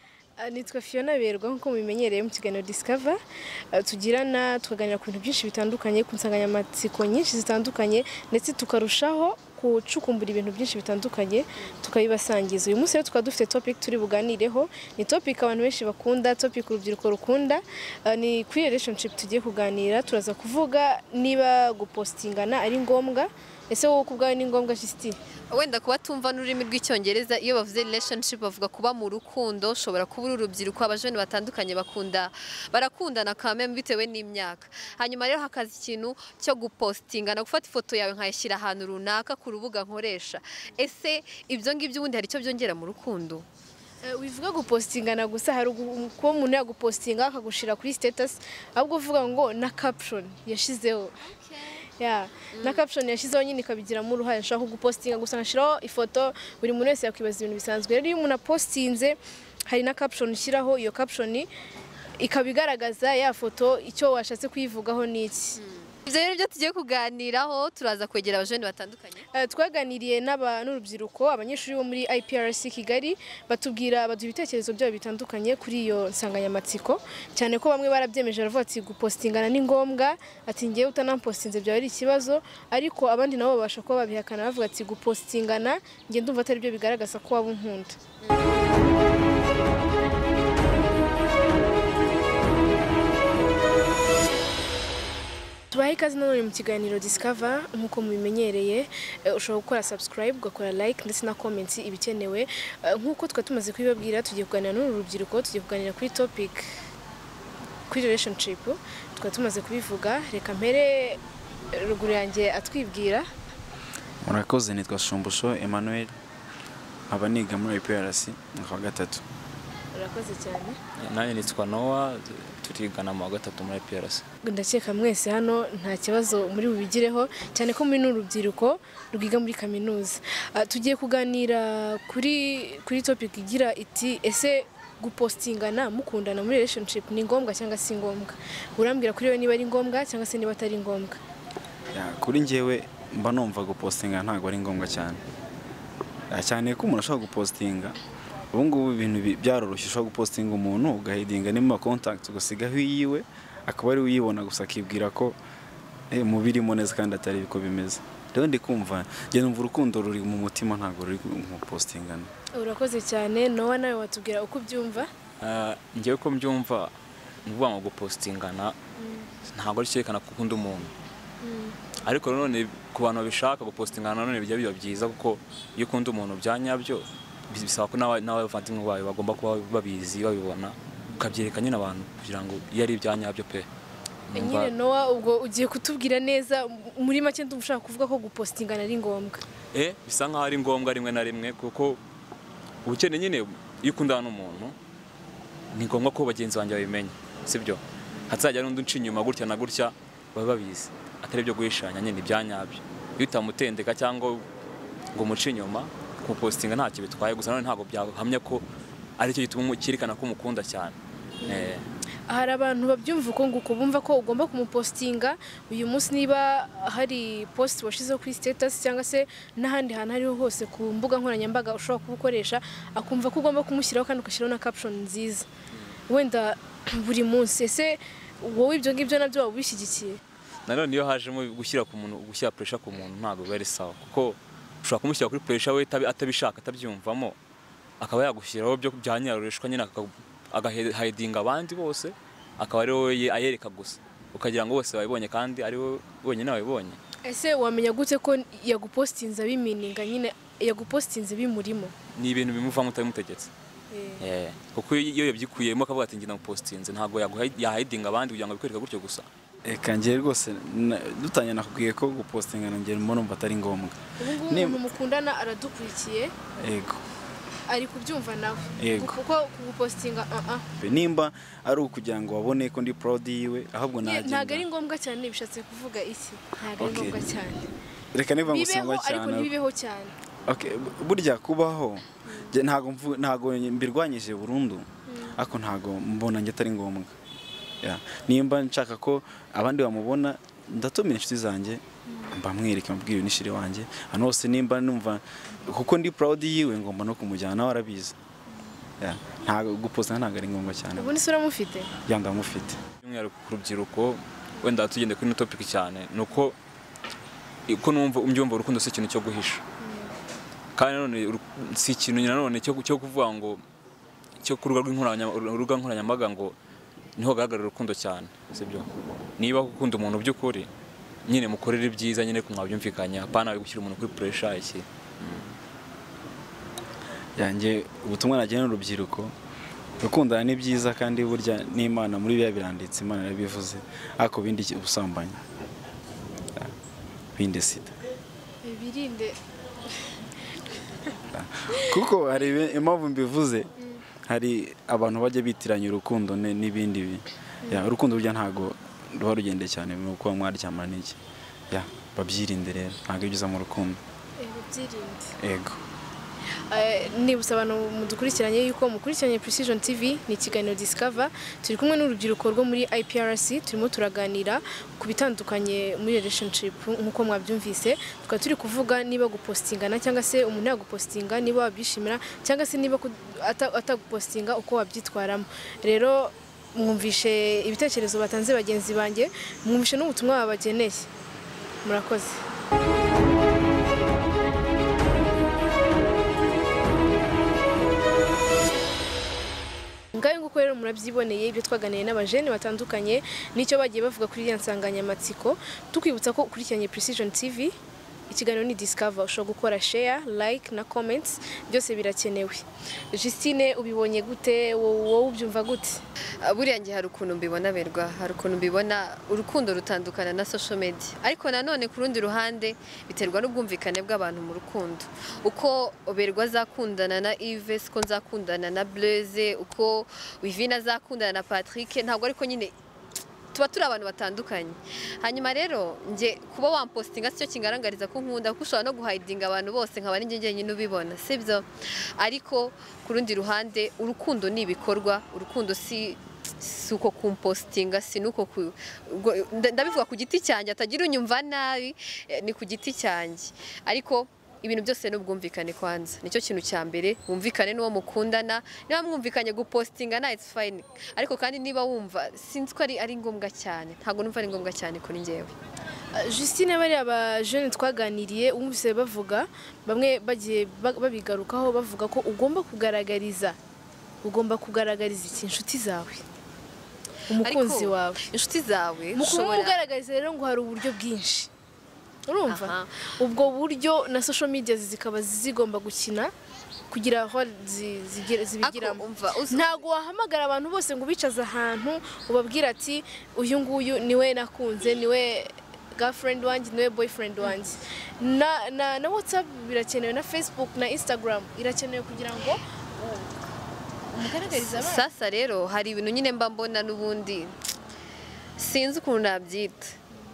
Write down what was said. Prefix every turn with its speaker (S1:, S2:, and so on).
S1: Nitwa Fiona Berwa nk'uko mubimenyereye mu kiganiro Discover. Ah, tugirana tukaganira ku bintu byinshi bitandukanye ku nsanganyamatsiko nyinshi zitandukanye ndetse tukarushaho gucukumbura ibintu byinshi bitandukanye tukabibasangiza. Uyu munsi rero tukaba dufite topic turi buganireho. Ni topic abantu benshi bakunda topic urubyiruko rukunda. Ah, ni kuri relationship tugiye kuganira turaza kuvuga niba gupostingana ari ngombwa. Ese wowe ku bwawe ni ngombwa Justine?
S2: Wenda kuba tumva n'ururimi rw'icyongereza iyo bavuze relationship bavuga kuba mu rukundo ushobora kuba uri urubyiruko abajene batandukanye bakunda barakundana kame bitewe n'imyaka. Hanyuma rero hakaza ikintu cyo gupostingana gufata ifoto yawe nkayishyira ahantu runaka ku rubuga nkoresha. Ese ibyo ngibyo ubundi hari icyo byongera mu rukundo?
S1: Eh, wivuga gupostingana gusa hari kuba umuntu yagupostinga akagushira kuri status ahubwo uvuga ngo na caption yashizeho. Ya na caption yashyizeho nyine ikabigiramo uruhare nshobora kugupostinga gusa nkashyiraho ifoto buri muntu wese yakwibaza ibintu bisanzwe. Rero iyo umuntu apostinze hari na caption ushyiraho iyo caption ikaba igaragaza ya foto icyo washatse kuyivugaho ni iki.
S2: Ibyo rero byo tugiye kuganiraho turaza kwegera abajene batandukanye.
S1: Twaganiriye n'aba- n'urubyiruko abanyeshuri bo muri IPRC Kigali batubwira baduha ibitekerezo byabo bitandukanye kuri iyo nsanganyamatsiko. Cyane ko bamwe barabyemeje baravuga ati gupostingana ni ngombwa. Ati ngewe utanampostinze byaba ari ikibazo. Ariko abandi nabo babasha kuba babihakana bavuga ati gupostingana nge ndumva atari byo bigaragaza ko waba unkunda. Tubahe ikaze nanone mu kiganiro Discover nk'uko mubimenyereye eh, ushobora gukora subscribe ugakora like ndetse na comments ibikenewe. Eh, nk'uko twari tumaze kubibabwira tugiye kuganira n'uru rubyiruko tugiye kuganira kuri topic kuri relationship twari tumaze kubivuga. Reka mpere eh, ruguru yanjye atwibwira.
S3: Murakoze nitwa shumbusho emmanuel. Nkaba niga muri IPRC mu wa gatatu.
S1: Urakoze cyane?
S4: Nanjye nitwa nowa turigana mu wa gatatu muri PRC
S1: ndakeka mwese hano nta kibazo muri bubigireho cyane ko muri n'urubyiruko rwiga muri kaminuza. Ah, tugiye kuganira kuri kuri topic igira iti ese gupostingana mukundana muri relationship ni ngombwa cyangwa si ngombwa? Urambwira kuri we niba ari ngombwa cyangwa se niba atari ngombwa.
S3: Ya, kuri njyewe mba numva gupostinga ntabwo ari ngombwa cyane. Ya, cyane ko umuntu ashobora gupostinga ubu ngubu ibintu bi- byaroroshye ushobora gupostinga umuntu ugahidinga nimba contact ugasigaho iyiwe akaba ari we uyibona gusa akibwira ko eh, mubirimo neza kandi atari ko bimeze. Rero ndi kumva njye numva urukundo ruri mu mutima ntabwo ruri mu postingana.
S1: Urakoze cyane. Nowa nawe watubwira uko ubyumva?
S4: Ah, njyewe ko mbyumva ni ukuvuga ngo gupostingana ntabwo ari cyerekana ko ukunda umuntu. Ariko nanone ku bantu babishaka gupostingana nanone bijya biba byiza kuko iyo ukunda umuntu bya nyabyo bisaba ko n'aba- n'abavandimwe bawe bagomba kuba babizi babibona ukabyereka nyine abantu kugira ngo iyo ari ibya nyabyo pe. Numva-
S1: nyine nowa ubwo ugiye kutubwira neza muri make ndumva ushaka kuvuga ko gupostingana ari ngombwa.
S4: Eh, bisa nkaho ari ngombwa rimwe na rimwe kuko ubukene nyine iyo ukundana n'umuntu ni ngombwa ko bagenzi banjye babimenya sibyo? Hazajya n'undi unca inyuma gutya na gutya baba babizi atari ibyo guhishanya nyine ibya nyabyo iyo utamutendeka cyangwa ngo umuce inyuma kumupositinga ntacyo bitwaye gusa nanone ntabwo byahamya ko ari cyo gituma cyerekana ko umukunda cyane. Eh,
S1: hari abantu babyumva uko nguko bumva ko ugomba kumupostinga uyu munsi niba hari post washyizeho kuri status cyangwa se n'ahandi hantu ariho hose ku mbuga nkoranyambaga ushobora kuba ukoresha akumva ko ugomba kumushyiraho kandi ugashyiraho na caption nziza. Wenda buri munsi ese wowe ibyo ngibyo na byo waba ubishyigikiye?
S4: Nanone iyo hajemo gushyira ku muntu gushyira pressure ku muntu ntabwo biba ari sawa kuko ushobora kumushyira kuri pressure we atabi- atabishaka atabyumvamo. Akaba yagushyiraho byo bya nyarureshwa nyine agahidinga abandi bose akaba ari wowe ye- ayereka gusa. Ukagira ngo bose babibonye kandi ari wowe wenyine wabibonye
S1: ese wamenya gute ko yagupostinze abimininga nyine yagupostinze bimurimo
S4: ni ibintu bimuvamo utabimutegetse Eh, kuko iyo yabyikuyemo akavuga ati ngenda mupostinze ntabwo yaguha- yahidinga abandi kugira ngo abikwereke gutyo gusa.
S3: Eka njye rwose dutangiye nakubwiye ko gupostingana njye mbona numva atari ngombwa.
S1: Umuntu mukundana aradukurikiye.
S3: Yego.
S1: Ari kubyumva nawe.
S3: Yego.
S1: kuko kugupositinga ah ah
S3: nimba ari ukugira ngo babone ko ndi proud yiwe ahubwo
S1: ntabwo ari
S3: nagenda
S1: ngombwa cyane bishatse kuvuga iki. Ntabwo ari ngombwa cyane.
S3: Reka niba ngusanga
S1: ariko
S3: cyane.
S1: ntibibeho cyane.
S3: Burya kubaho mvu- ntago mbirwanyije burundu. Ariko ntago mbona njye atari ngombwa. Nimba nshaka ko abandi bamubona ndatumira inshuti zanjye mbamwereke mbabwire nishiri wanjye. Hano hose nimba numva kuko ndi proud yiwe ngomba no kumujyana nawe arabizi. Yeah. ntago guposta ntago ari ngombwa cyane.
S1: Ubundi se uramufite
S3: ya ndamufite.
S4: By'umwihariko ku rubyiruko wenda tugende kuri ino topic cyane ni uko uko numva umbyumva urukundo si ikintu cyo guhisha. Kandi nanone si ikintu nanone cyo cyo kuvuga ngo cyo ku rubuga nkoranyambaga ngo ni ho hagaragarira urukundo cyane sibyo? Niba ukunda umuntu by'ukuri nyine mukorere ibyiza nyine ko mwabyumvikanye apana gushyira umuntu kuri pressure iki?
S3: Yanjye ubutumwa nagenera urubyiruko gukundana ni byiza kandi burya n'imana muri biriya biranditse imana yarabivuze ariko bindi ubusambanyi. Bindi sida.
S1: Birinde
S3: kuko hari impamvu mbivuze. Hari abantu bajya bitiranya urukundo n'ibindi urukundo burya ntago ruba rugendeye cyane mu kuba mwaryamana n'iki babyirinde rero ntabwo ibyiza mu rukundo.
S1: Byirinde
S3: ego.
S1: Eh, nibutsa abantu mudukurikiranye yuko mukurikiranye Precision TV ni ikiganiro Discover. Turi kumwe n'urubyiruko rwo muri IPRC turimo turaganira ku bitandukanye muri relationship nk'uko mwabyumvise. Tukaba turi kuvuga niba gupostingana cyangwa se umuntu yagupostinga niba wabyishimira cyangwa se niba atagupostinga uko wabyitwaramo. Rero mwumvishe ibitekerezo batanze bagenzi banjye mwumvishe n'ubutumwa babageneye. Murakoze. Murabyiboneye ibyo twaganiye n'abajene batandukanye n'icyo bagiye bavuga kuri iriya nsanganyamatsiko. Tukwibutsa ko ukurikiranye Precision TV ikiganiro ni Discover ushobora gukora share like na comments byose birakenewe. Justine ubibonye gute? Wo- wowe ubyumva gute?
S2: Ah, buriya njye hari ukuntu mbibona berwa. Hari ukuntu mbibona urukundo rutandukana na social media. Ariko nanone ku rundi ruhande biterwa n'ubwumvikane bw'abantu mu rukundo. Uko berwa azakundana na Yves uko nzakundana na Blaise uko Wivine azakundana na Patrick ntabwo ariko nyine tuba turi abantu batandukanye. Hanyuma rero njye kuba wampostinga si cyo kingaragariza ko nkunda kuko ushobora no guhayidinga abantu bose nkaba ari njye njyenyine ubibona sibyo ariko ku rundi ruhande urukundo ni ibikorwa urukundo si si uko kumpostinga si nuko ndabivuga ku giti cyanjye atagira unyumva nabi eh, ni ku giti cyanjye. Ariko ibintu byose ni ubwumvikane kwanza ni cyo kintu cya mbere wumvikane n'uwo mukundana. Niba mwumvikanye gupostingana it's fine. Ariko kandi niba wumva sinzi ko ari ngombwa cyane. Ntabwo numva ari ngombwa cyane kuri njyewe.
S1: Uh, Justine bariya bajene twaganiriye wumvise bavuga bamwe bagiye ba- babigarukaho bavuga ko ugomba kugaragariza ugomba kugaragariza iki inshuti zawe. Umukunzi wawe.
S2: inshuti zawe
S1: mu kumugaragariza rero ngo hari uburyo bwinshi. Urumva? Ubwo buryo na social media zikaba zigomba gukina kugira aho zibigiramo. Ntabwo wahamagara abantu bose ngo ubicaze ahantu ubabwire ati uyu nguyu ni we nakunze ni we girlfriend wanjye ni we boyfriend wanjye. Na, whatsapp birakenewe na facebook na instagram irakenewe kugira ngo u- umugaragarize abana.
S2: Sasa rero hari ibintu nyine mba mbona n'ubundi. Sinzi ukuntu nabyita.